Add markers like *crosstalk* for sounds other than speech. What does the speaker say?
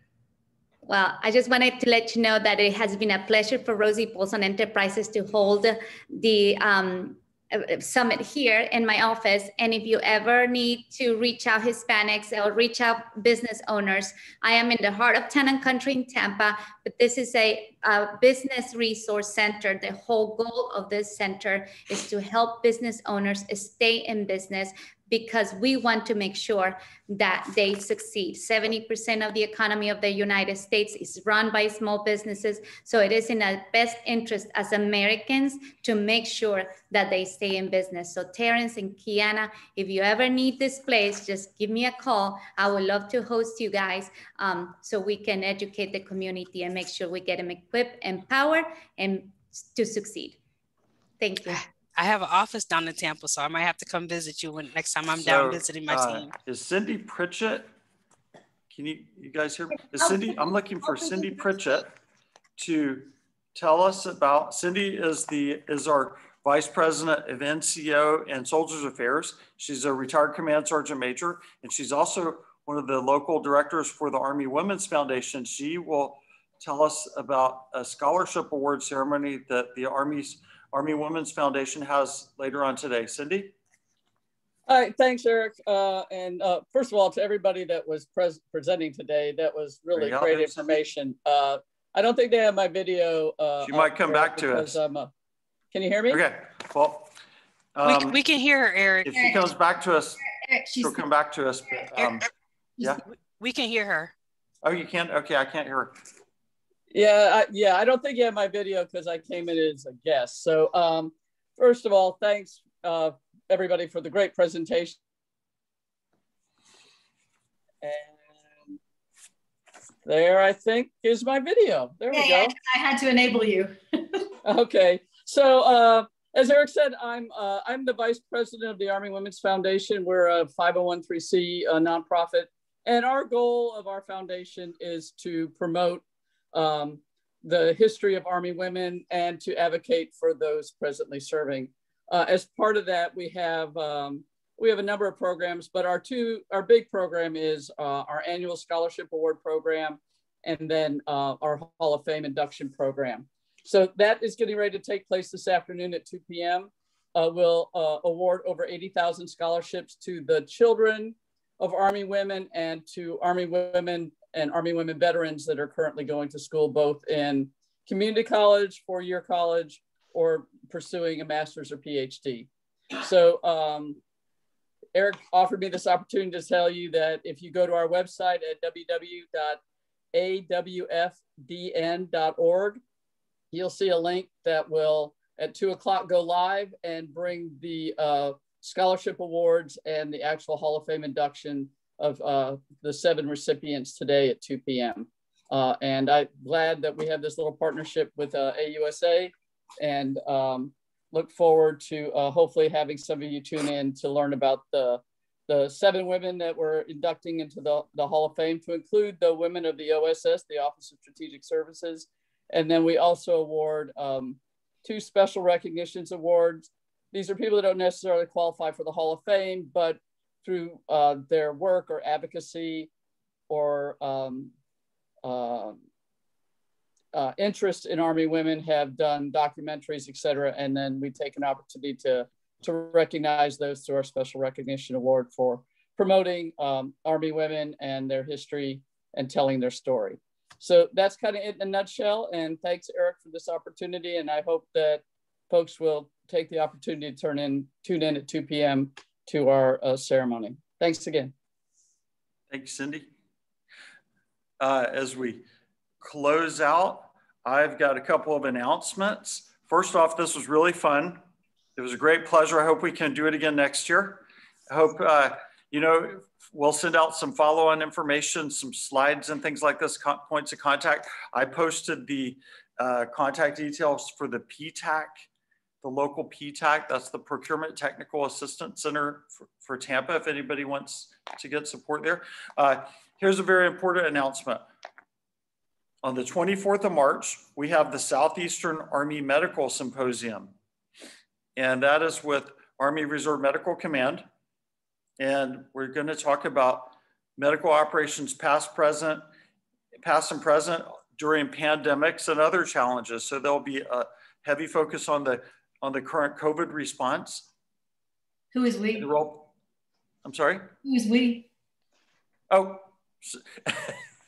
Well, I just wanted to let you know that it has been a pleasure for Rosie Paulsen Enterprises to hold the um, Uh, uh, summit here in my office. And if you ever need to reach out Hispanics or reach out business owners, I am in the heart of tenant Country in Tampa, but this is a, a business resource center. The whole goal of this center is to help business owners stay in business because we want to make sure that they succeed. 70% of the economy of the United States is run by small businesses. So it is in our best interest as Americans to make sure that they stay in business. So Terrence and Keanna, if you ever need this place, just give me a call. I would love to host you guys um, so we can educate the community and make sure we get them equipped, empowered, and to succeed. Thank you. *laughs* I have an office down in Tampa, so I might have to come visit you when next time I'm so, down visiting my uh, team. Is Cindy Pritchett? Can you you guys hear me? Is Cindy? I'm looking for Cindy Pritchett to tell us about. Cindy is the is our vice president of NCO and Soldiers Affairs. She's a retired command sergeant major, and she's also one of the local directors for the Army Women's Foundation. She will tell us about a scholarship award ceremony that the Army's Army Women's Foundation has later on today. Cindy? All right, thanks, Eric. Uh, and uh, first of all, to everybody that was pres presenting today, that was really great information. Uh, I don't think they have my video. Uh, she might come back to us. Uh, can you hear me? Okay, well. Um, we, we, can hear her, Eric. If she comes back to us, Eric, she'll come back to us. But, um, yeah. We can hear her. Oh, you can't? Okay, I can't hear her. Yeah, I, yeah, I don't think you have my video because I came in as a guest. So um, first of all, thanks uh, everybody for the great presentation. And there, I think, is my video. There we go. I had to enable you. *laughs* okay, so uh, as Eric said, I'm uh, I'm the vice president of the Army Women's Foundation. We're a 501c uh, nonprofit, and our goal of our foundation is to promote um, the history of Army women and to advocate for those presently serving. Uh, as part of that, we have um, we have a number of programs, but our two our big program is uh, our annual scholarship award program, and then uh, our Hall of Fame induction program. So that is getting ready to take place this afternoon at 2 p.m. Uh, we'll uh, award over 80,000 scholarships to the children of Army women and to Army women and Army women veterans that are currently going to school both in community college, four-year college, or pursuing a master's or PhD. So um, Eric offered me this opportunity to tell you that if you go to our website at www.awfdn.org, you'll see a link that will at two o'clock go live and bring the uh, scholarship awards and the actual Hall of Fame induction of uh, the seven recipients today at 2 p.m. Uh, and I'm glad that we have this little partnership with uh, AUSA and um, look forward to uh, hopefully having some of you tune in to learn about the, the seven women that we're inducting into the, the Hall of Fame to include the women of the OSS, the Office of Strategic Services. And then we also award um, two special recognitions awards. These are people that don't necessarily qualify for the Hall of Fame, but through uh, their work or advocacy or um, uh, uh, interest in Army women have done documentaries, et cetera. And then we take an opportunity to, to recognize those through our Special Recognition Award for promoting um, Army women and their history and telling their story. So that's kind of it in a nutshell. And thanks, Eric, for this opportunity. And I hope that folks will take the opportunity to turn in, tune in at 2 p.m to our uh, ceremony. Thanks again. Thanks, Cindy. Uh, as we close out, I've got a couple of announcements. First off, this was really fun. It was a great pleasure. I hope we can do it again next year. I hope, uh, you know, we'll send out some follow-on information, some slides and things like this, points of contact. I posted the uh, contact details for the PTAC the local PTAC, that's the Procurement Technical Assistance Center for, for Tampa, if anybody wants to get support there. Uh, here's a very important announcement. On the 24th of March, we have the Southeastern Army Medical Symposium. And that is with Army Reserve Medical Command. And we're gonna talk about medical operations past, present, past and present during pandemics and other challenges. So there'll be a heavy focus on the on the current COVID response. Who is we? Role, I'm sorry? Who is we? Oh, *laughs*